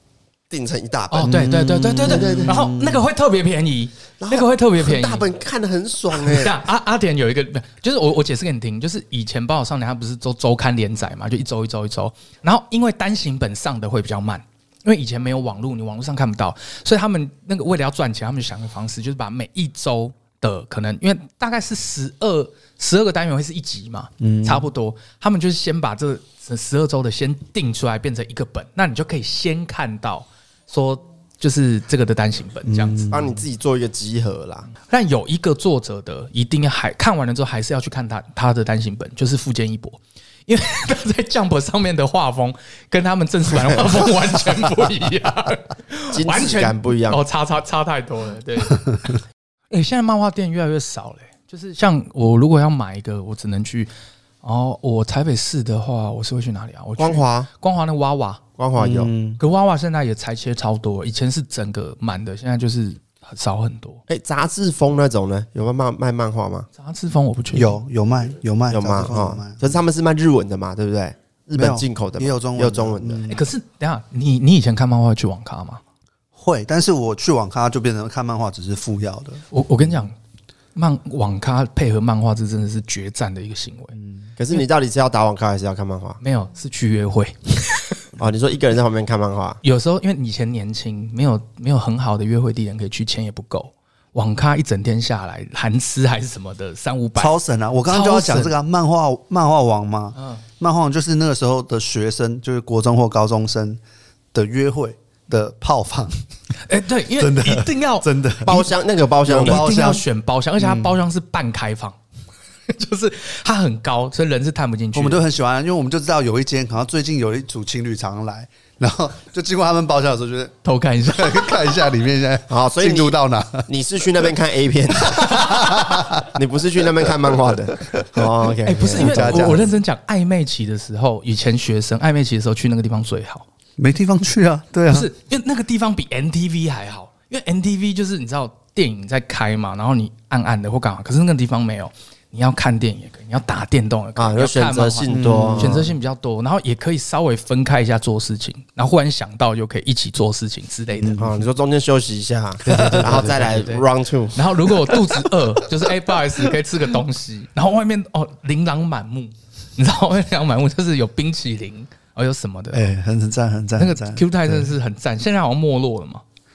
订成一大本。哦，对对对对对对对，然后那个会特别便宜，然那后个会特别便很宜。大本看的很爽 哎、那阿阿田有一个，就是我我解释给你听，就是以前《宝岛少年》它不是周周刊连载嘛，就一周一周一周，然后因为单行本上的会比较慢，因为以前没有网络，你网络上看不到，所以他们那个为了要赚钱，他们想的方式就是把每一周的可能，因为大概是十二十二个单元会是一集嘛，差不多，他们就是先把这十二周的先定出来变成一个本，那你就可以先看到说就是这个的单行本这样子。帮你自己做一个集合啦。但有一个作者的，一定要还看完了之后，还是要去看他他的单行本，就是富坚义博， 因为他在 Jump 上面的画风跟他们正式版的画风完全不一样，精完致全感不一样哦，差差差太多了。 对，哎、现在漫画店越来越少嘞、就是像我如果要买一个，我只能去。哦，我台北市的话，我是会去哪里啊？我去光华，光华那娃娃，光华有，嗯，可娃娃现在也裁切超多，以前是整个满的，现在就是少很多。哎，杂志风那种呢，有卖漫卖漫画吗？杂志风我不确定，有有卖有哦卖有吗？哦早知道有卖哈，可是他们是卖日文的嘛，对不对？日没本有进口的嘛也有中文也的有中文的，欸、可是等一下，你你以前看漫画会去网咖吗？会，但是我去网咖就变成看漫画只是附要的，我我跟你讲，漫网咖配合漫画，这真的是决战的一个行为。嗯可是你到底是要打网咖还是要看漫画？没有是去约会，哦，你说一个人在旁边看漫 画，有时候因为以前年轻，没有没有很好的约会地点可以去，钱也不够，网咖一整天下来，含吃还是什么的，三五百。超神啊！我刚刚就要讲这个啊、漫画漫画王嘛，嗯漫画王就是那个时候的学生，就是国中或高中生的约会的 泡房，哎、对，因为真的一定要 真的包厢那个包厢有的包厢嗯一定要选包厢，而且它包厢是半开放， 就是它很高，所以人是探不进去的。我们都很喜欢，因为我们就知道有一间，好像最近有一组情侣常来，然后就经过他们包厢的时候，就是 偷看一下。看一下里面现在好所以你进度到哪。你是去那边看 A 片， 你不是去那边看漫画的。 哦，OK，哎、不是因为这样这我样我认真讲，暧昧期的时候，以前学生暧昧期的时候去那个地方最好，没地方去啊，对啊，不嗯是因为那个地方比 NTV 还好，因为 NTV 就是你知道电影在开嘛，然后你暗暗的或干嘛，可是那个地方没有，你要看电影也可以，你要打电动也可以，啊，你有要选看择漫画嗯性多，嗯选择性比较多，然后也可以稍微分开一下做事情，然后忽然想到就可以一起做事情之类的。啊，你说中间休息一下，然后再来 round two，然后如果我肚子饿， 就是哎、不好意思，可以吃个东西。然后外面哦，琳琅满目，你知道外面琳琅满目就是有冰淇淋，哦有什么的，哎，很很赞，很赞，那个很赞 Q 太真的是很赞，现在好像没落了嘛。